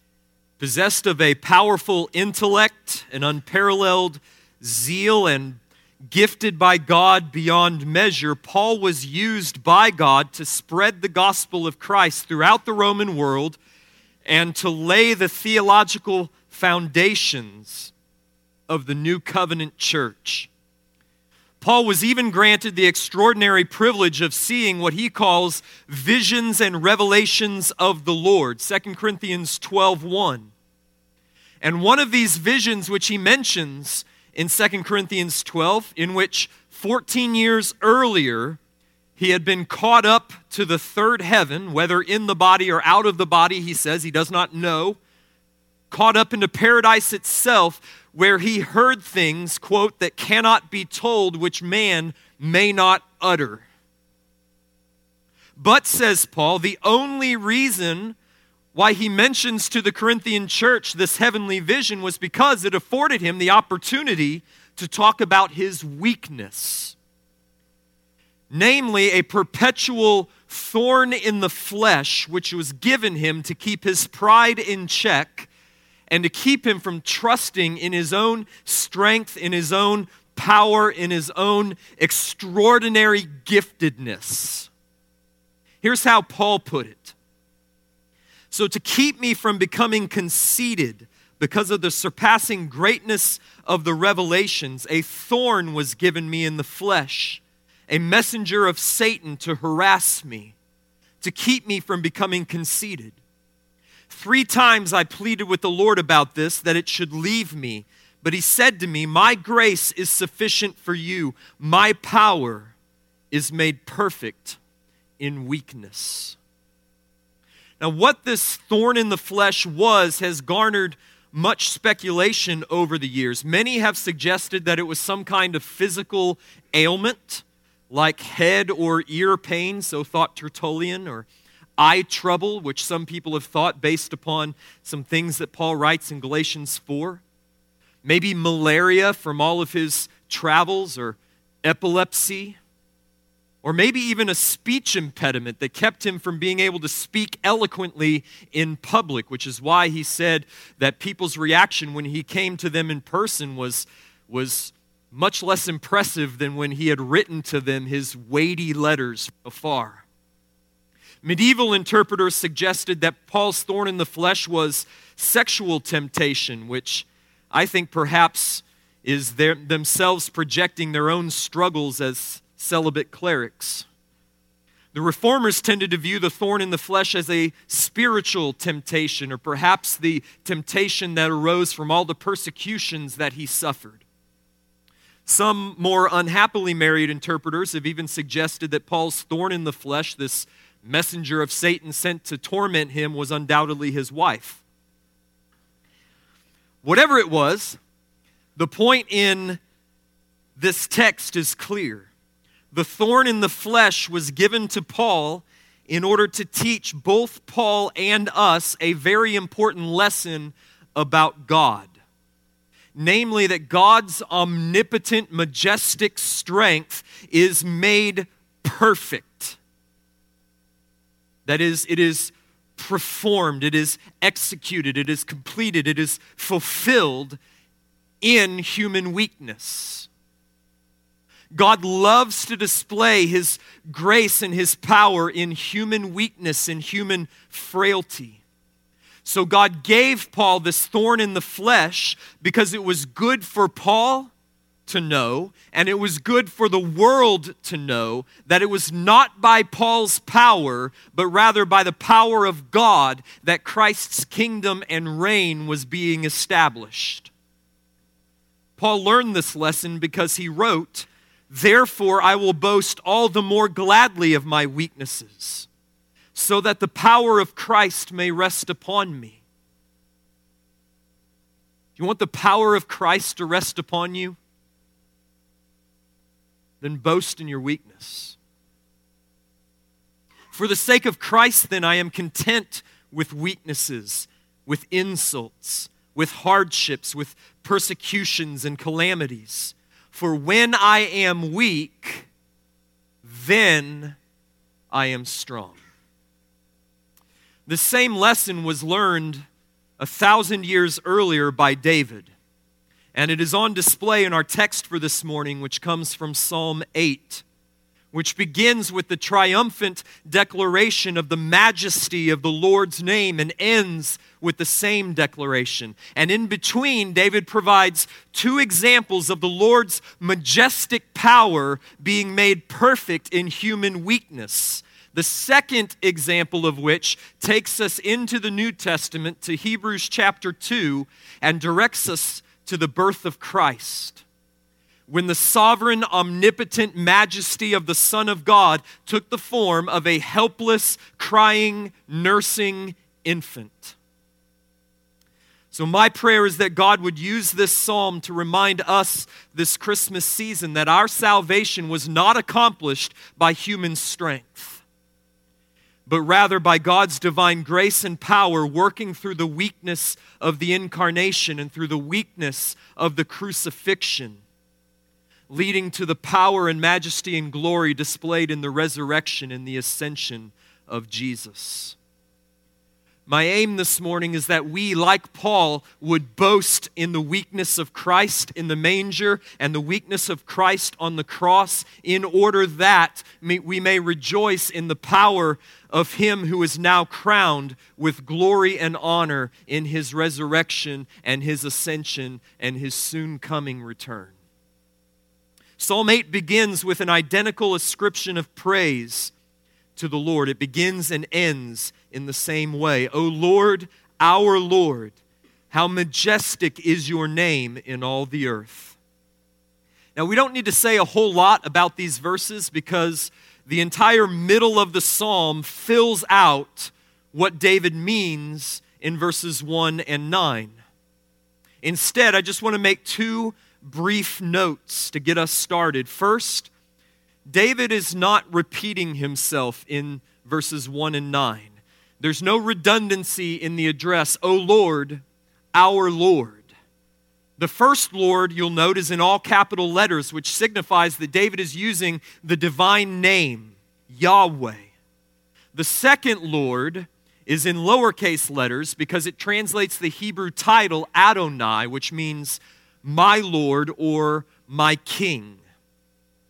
possessed of a powerful intellect, an unparalleled zeal, and gifted by God beyond measure. Paul was used by God to spread the gospel of Christ throughout the Roman world and to lay the theological foundations of the new covenant church. Paul was even granted the extraordinary privilege of seeing what he calls visions and revelations of the Lord, 2 Corinthians 12:1. And one of these visions which he mentions in 2 Corinthians 12 in which 14 years earlier he had been caught up to the third heaven, whether in the body or out of the body, he says he does not know, caught up into paradise itself where he heard things, quote, that cannot be told, which man may not utter. But, says Paul, the only reason why he mentions to the Corinthian church this heavenly vision was because it afforded him the opportunity to talk about his weakness. Namely, a perpetual thorn in the flesh, which was given him to keep his pride in check and to keep him from trusting in his own strength, in his own power, in his own extraordinary giftedness. Here's how Paul put it So, to keep me from becoming conceited because of the surpassing greatness of the revelations, a thorn was given me in the flesh, a messenger of Satan to harass me, to keep me from becoming conceited. Three times I pleaded with the Lord about this, that it should leave me. But he said to me, My grace is sufficient for you. My power is made perfect in weakness. Now, what this thorn in the flesh was has garnered much speculation over the years. Many have suggested that it was some kind of physical ailment, like head or ear pain, so thought Tertullian, or eye trouble, which some people have thought based upon some things that Paul writes in Galatians 4. Maybe malaria from all of his travels, or epilepsy, or maybe even a speech impediment that kept him from being able to speak eloquently in public, which is why he said that people's reaction when he came to them in person was, was much less impressive than when he had written to them his weighty letters afar. Medieval interpreters suggested that Paul's thorn in the flesh was sexual temptation, which I think perhaps is their, themselves projecting their own struggles as celibate clerics. The reformers tended to view the thorn in the flesh as a spiritual temptation, or perhaps the temptation that arose from all the persecutions that he suffered. Some more unhappily married interpreters have even suggested that Paul's thorn in the flesh, this messenger of Satan sent to torment him was undoubtedly his wife. Whatever it was, the point in this text is clear. The thorn in the flesh was given to Paul in order to teach both Paul and us a very important lesson about God. Namely, that God's omnipotent, majestic strength is made perfect that is, it is performed, it is executed, it is completed, it is fulfilled in human weakness. God loves to display his grace and his power in human weakness and human frailty. So God gave Paul this thorn in the flesh because it was good for Paul to know, and it was good for the world to know that it was not by Paul's power, but rather by the power of God that Christ's kingdom and reign was being established. Paul learned this lesson because he wrote, Therefore, I will boast all the more gladly of my weaknesses, so that the power of Christ may rest upon me. Do you want the power of Christ to rest upon you? Then boast in your weakness. For the sake of Christ, then, I am content with weaknesses, with insults, with hardships, with persecutions and calamities. For when I am weak, then I am strong. The same lesson was learned a thousand years earlier by David. And it is on display in our text for this morning, which comes from Psalm 8, which begins with the triumphant declaration of the majesty of the Lord's name and ends with the same declaration. And in between, David provides two examples of the Lord's majestic power being made perfect in human weakness. The second example of which takes us into the New Testament to Hebrews chapter 2 and directs us to the birth of Christ. When the sovereign, omnipotent majesty of the Son of God took the form of a helpless, crying, nursing infant. So, my prayer is that God would use this psalm to remind us this Christmas season that our salvation was not accomplished by human strength but rather by God's divine grace and power working through the weakness of the incarnation and through the weakness of the crucifixion, leading to the power and majesty and glory displayed in the resurrection and the ascension of Jesus. My aim this morning is that we, like Paul, would boast in the weakness of Christ in the manger and the weakness of Christ on the cross, in order that we may rejoice in the power of Him who is now crowned with glory and honor in His resurrection and His ascension and His soon coming return. Psalm 8 begins with an identical ascription of praise to the Lord. It begins and ends in the same way. O Lord, our Lord, how majestic is your name in all the earth. Now, we don't need to say a whole lot about these verses because the entire middle of the psalm fills out what David means in verses 1 and 9. Instead, I just want to make two brief notes to get us started. First, David is not repeating himself in verses 1 and 9. There's no redundancy in the address, O Lord, our Lord. The first Lord, you'll note, is in all capital letters, which signifies that David is using the divine name, Yahweh. The second Lord is in lowercase letters because it translates the Hebrew title Adonai, which means my Lord or my King.